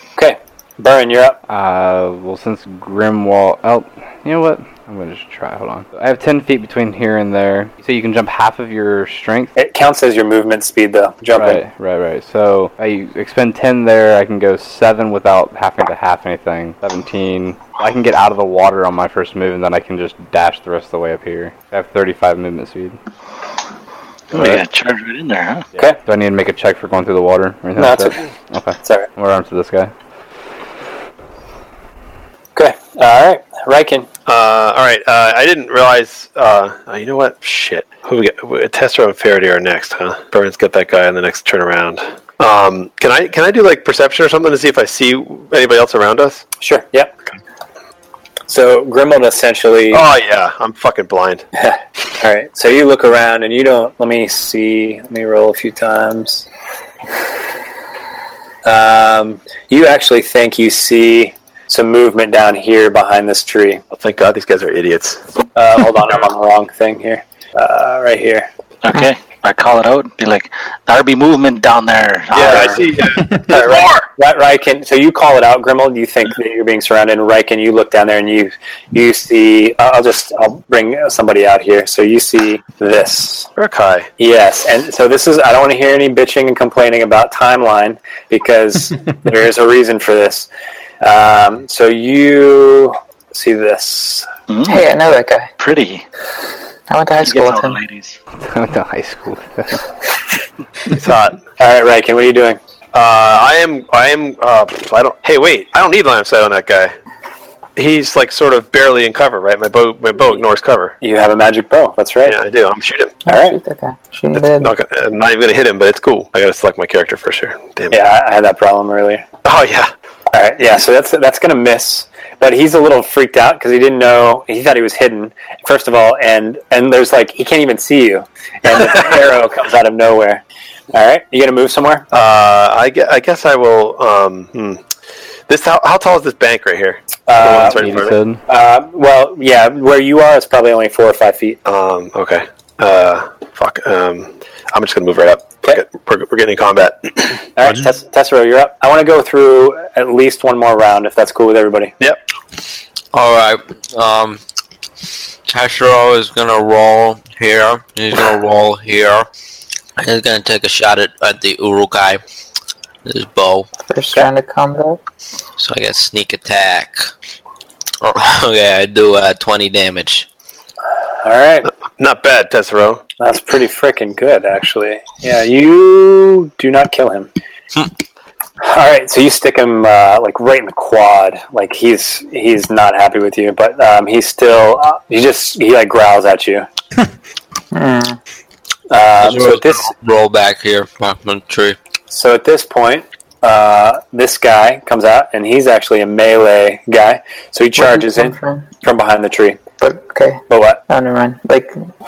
Okay, Burn, you're up. Uh, well, since Grimwall, oh, you know what? I'm gonna just try. Hold on. I have 10 feet between here and there, so you can jump half of your strength. It counts as your movement speed, though. Jumping. Right, right, right. So I expend 10 there. I can go seven without having to half anything. 17. I can get out of the water on my first move, and then I can just dash the rest of the way up here. I have 35 movement speed. Oh, yeah, charge right in there, huh? Okay. Do I need to make a check for going through the water? Or anything No, like it's that? okay. Okay. It's all right. We're armed to this guy. Okay. All right. Riken. Uh, all right. Uh, I didn't realize. Uh, oh, you know what? Shit. Who we got? we- Tester and Faraday are next, huh? Burns get that guy in the next turnaround. Um, can I can I do like perception or something to see if I see anybody else around us? Sure. Yep. So Grimald essentially. Oh yeah, I'm fucking blind. All right. So you look around and you don't. Let me see. Let me roll a few times. Um, you actually think you see some movement down here behind this tree. Oh, thank God these guys are idiots. Uh, hold on, I'm on the wrong thing here. Uh, right here. Uh-huh. Okay. I call it out. Be like, there be movement down there. Ah, Yeah, I see. All right, Uh, Ry- Ry- Ryken, so you call it out, Grimmel. You think that you're being surrounded. and Ryken, you look down there and you you see. Uh, I'll just I'll bring somebody out here. So you see this. Urkai. Yes, and so this is. I don't want to hear any bitching and complaining about timeline because there is a reason for this. Um, so you see this. Mm, Hey, I know that guy. pretty. I went to high You school get with all the him. ladies. I went to high school. He's hot. All right, Ryken, what are you doing? Uh, I am. I am. Uh, I don't. Hey, wait! I don't need line of sight on that guy. He's like sort of barely in cover, right? My bow. My bow ignores cover. You have a magic bow. That's right. Yeah, I do. I'm shooting. All right. Shoot that guy. Shoot him It's dead. not gonna, I'm not even gonna hit him, but it's cool. I gotta select my character for sure. Damn. it. Yeah, I- I had that problem earlier. Oh yeah. All right, yeah. So that's that's gonna miss. But he's a little freaked out because he didn't know. He thought he was hidden. First of all, and and there's like he can't even see you, and the arrow comes out of nowhere. All right, you gonna move somewhere? Uh, I, gue- I guess I will. Um, hmm. This how, how tall is this bank right here? The one Uh, that's right in front of me? said. uh, well, yeah. Where you are, it's probably only four or five feet. Um, okay. Uh, fuck. Um, I'm just gonna move right up. Fuck Okay. it. We're, we're getting in combat. All right, Tess- Tessero, you're up. I want to go through at least one more round, if that's cool with everybody. yep. All right. Um, Tashiro is gonna roll here. He's gonna roll here. He's gonna take a shot at, at the Urukai. His bow. First round of combat. So I got sneak attack. Oh, okay, I do uh, 20 damage. All right, Not bad, Tessero. that's pretty freaking good, actually. Yeah, you do not kill him. All right, so you stick him uh, like right in the quad. Like he's he's not happy with you, but um, he's still uh, he just he like growls at you. Mm. Um, Just so at this roll back here, back from the tree. So at this point, uh, this guy comes out, and he's actually a melee guy. So he charges Where'd in he come from behind the tree. But from? Okay. but what? Oh, never mind. Like,